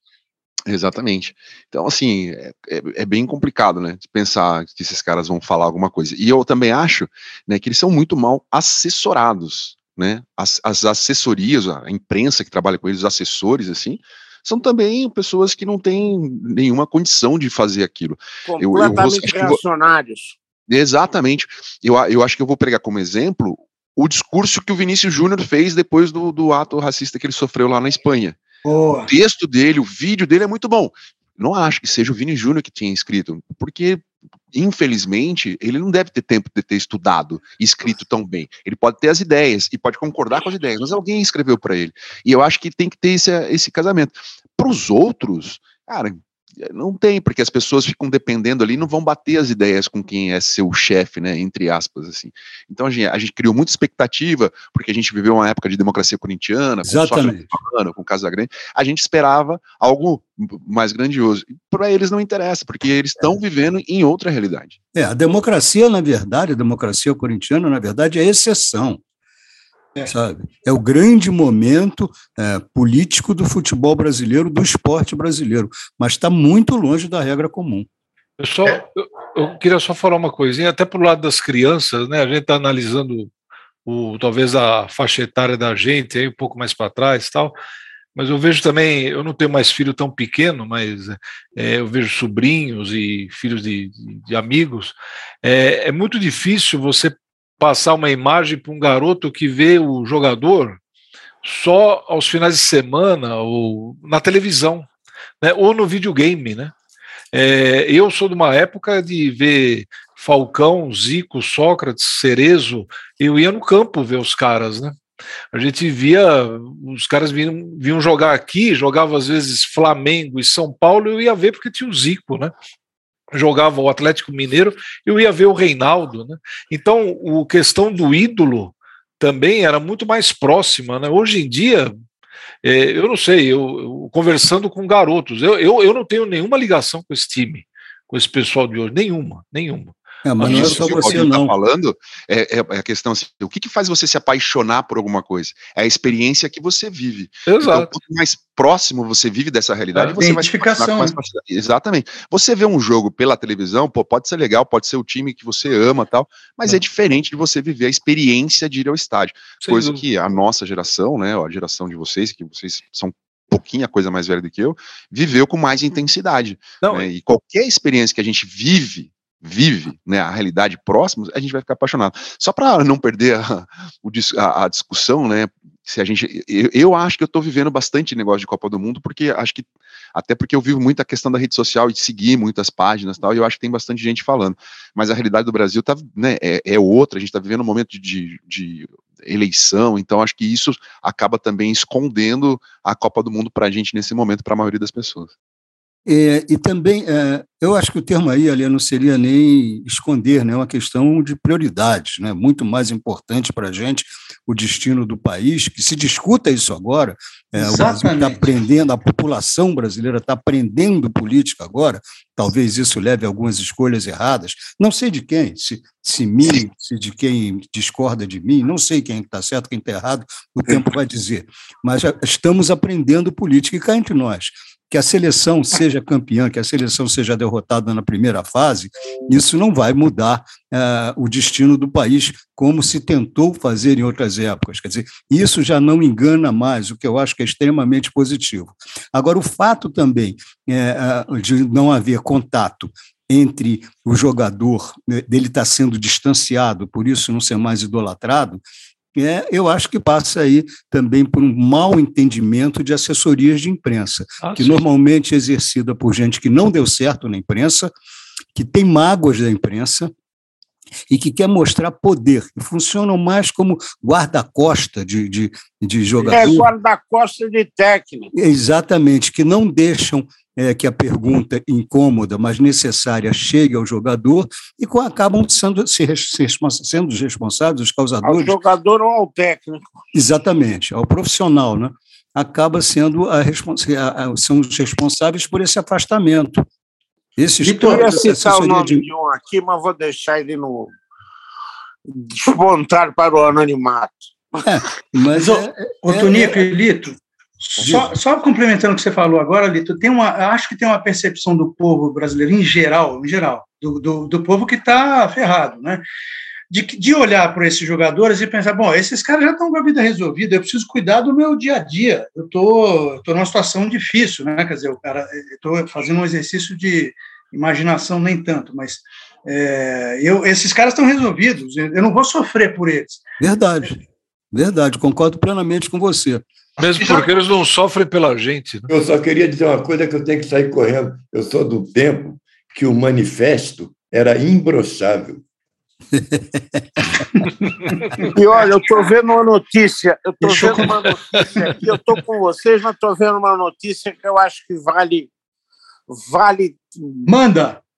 Exatamente. Então, assim, é, é, é, bem complicado, né? Pensar que esses caras vão falar alguma coisa. E eu também acho né, que eles são muito mal assessorados, né? As, as assessorias, a imprensa que trabalha com eles, os assessores, assim, são também pessoas que não têm nenhuma condição de fazer aquilo. Completamente eu, eu reacionários. Vou, exatamente. Eu, eu acho que eu vou pegar como exemplo o discurso que o Vinícius Júnior fez depois do, do ato racista que ele sofreu lá na Espanha. Boa. O texto dele, o vídeo dele é muito bom. Não acho que seja o Vini Júnior que tinha escrito, porque infelizmente, ele não deve ter tempo de ter estudado e escrito tão bem. Ele pode ter as ideias e pode concordar com as ideias, mas alguém escreveu para ele. E eu acho que tem que ter esse, esse casamento. Para os outros, cara, não tem, porque as pessoas ficam dependendo ali, não vão bater as ideias com quem é seu chefe, né, entre aspas, assim. Então a gente, a gente, criou muita expectativa, porque a gente viveu uma época de democracia corintiana, Exatamente. com com Casa Grande, a gente esperava algo mais grandioso. Para eles não interessa, porque eles estão vivendo em outra realidade. É, a democracia, na verdade, a democracia corintiana, na verdade, é exceção. É. Sabe? É o grande momento é, político do futebol brasileiro, do esporte brasileiro, mas está muito longe da regra comum. Eu, só, eu, eu, queria só falar uma coisinha, até para o lado das crianças, né? A gente está analisando o, talvez a faixa etária da gente, aí um pouco mais para trás tal, mas eu vejo também, eu não tenho mais filho tão pequeno, mas é, eu vejo sobrinhos e filhos de, de, de amigos. É, é, muito difícil você passar uma imagem para um garoto que vê o jogador só aos finais de semana ou na televisão, né, ou no videogame, né? É, eu sou de uma época de ver Falcão, Zico, Sócrates, Cerezo, eu ia no campo ver os caras, né? A gente via, os caras vinham, vinham jogar aqui, jogava às vezes Flamengo e São Paulo, eu ia ver porque tinha o Zico, né? Jogava o Atlético Mineiro, eu ia ver o Reinaldo, né? Então, o questão do ídolo também era muito mais próxima, né? Hoje em dia, é, eu não sei, eu, eu, conversando com garotos, eu, eu, eu não tenho nenhuma ligação com esse time, com esse pessoal de hoje, nenhuma, nenhuma. É, mas não é só você tá não. Tá falando é, é, é, a questão assim, o que, que faz você se apaixonar por alguma coisa? É a experiência que você vive. Exato. Então, quanto mais próximo você vive dessa realidade, é, você vai se com mais Exatamente. Você vê um jogo pela televisão, pô, pode ser legal, pode ser o time que você ama tal, mas é, é diferente de você viver a experiência de ir ao estádio. Sem coisa dúvida. que a nossa geração, né, a geração de vocês, que vocês são pouquinha coisa mais velha do que eu, viveu com mais intensidade. Né? E qualquer experiência que a gente vive vive né, a realidade próxima, a gente vai ficar apaixonado. Só para não perder a, a, a, discussão, né? Se a gente, eu, eu acho que eu estou vivendo bastante negócio de Copa do Mundo, porque acho que até porque eu vivo muito a questão da rede social e de seguir muitas páginas tal, e eu acho que tem bastante gente falando. Mas a realidade do Brasil tá, né, é, é outra, a gente está vivendo um momento de, de, eleição, então acho que isso acaba também escondendo a Copa do Mundo para a gente nesse momento, para a maioria das pessoas. É, e também, é, eu acho que o termo aí, ali, não seria nem esconder, né? é uma questão de prioridades, né? muito mais importante para a gente o destino do país, que se discuta isso agora, é, o Brasil está aprendendo, a população brasileira está aprendendo política agora, talvez isso leve a algumas escolhas erradas, não sei de quem, se, se mim, se de quem discorda de mim, não sei quem está certo, quem está errado, o tempo vai dizer, mas estamos aprendendo política e cá entre nós que a seleção seja campeã, que a seleção seja derrotada na primeira fase, isso não vai mudar uh, o destino do país, como se tentou fazer em outras épocas. Quer dizer, isso já não engana mais, o que eu acho que é extremamente positivo. Agora, o fato também é, de não haver contato entre o jogador, né, dele estar sendo distanciado, por isso não ser mais idolatrado, é, eu acho que passa aí também por um mau entendimento de assessorias de imprensa, ah, que sim. normalmente é exercida por gente que não deu certo na imprensa, que tem mágoas da imprensa e que quer mostrar poder. E funcionam mais como guarda-costa de, de, de jogador. É, guarda-costa de técnico. Exatamente, que não deixam é, que a pergunta incômoda, mas necessária, chegue ao jogador e acabam sendo, se, sendo os responsáveis, os causadores. Ao jogador ou ao técnico. Exatamente, ao profissional, né? acaba sendo a, a, são os responsáveis por esse afastamento. Esses Vitor, eu ia citar o nome de... de um aqui, mas vou deixar ele no despontar para o anonimato. É, mas, o, é, o é, Tonico é, Lito, só, só, complementando o que você falou agora, Lito, tem uma, acho que tem uma percepção do povo brasileiro, em geral, em geral, do, do, do povo que está ferrado, né? De, de olhar para esses jogadores e pensar, bom, esses caras já estão com a vida resolvida, eu preciso cuidar do meu dia a dia, eu tô, tô numa situação difícil, né? Quer dizer, o cara, estou fazendo um exercício de imaginação nem tanto, mas é, eu, esses caras estão resolvidos, eu não vou sofrer por eles. Verdade, verdade, concordo plenamente com você. Mesmo porque eles não sofrem pela gente. Né? Eu só queria dizer uma coisa que eu tenho que sair correndo. Eu sou do tempo que o manifesto era imbrochável. e olha, eu estou vendo uma notícia, eu estou vendo uma notícia aqui, eu estou com vocês, mas estou vendo uma notícia que eu acho que vale. Vale. Manda!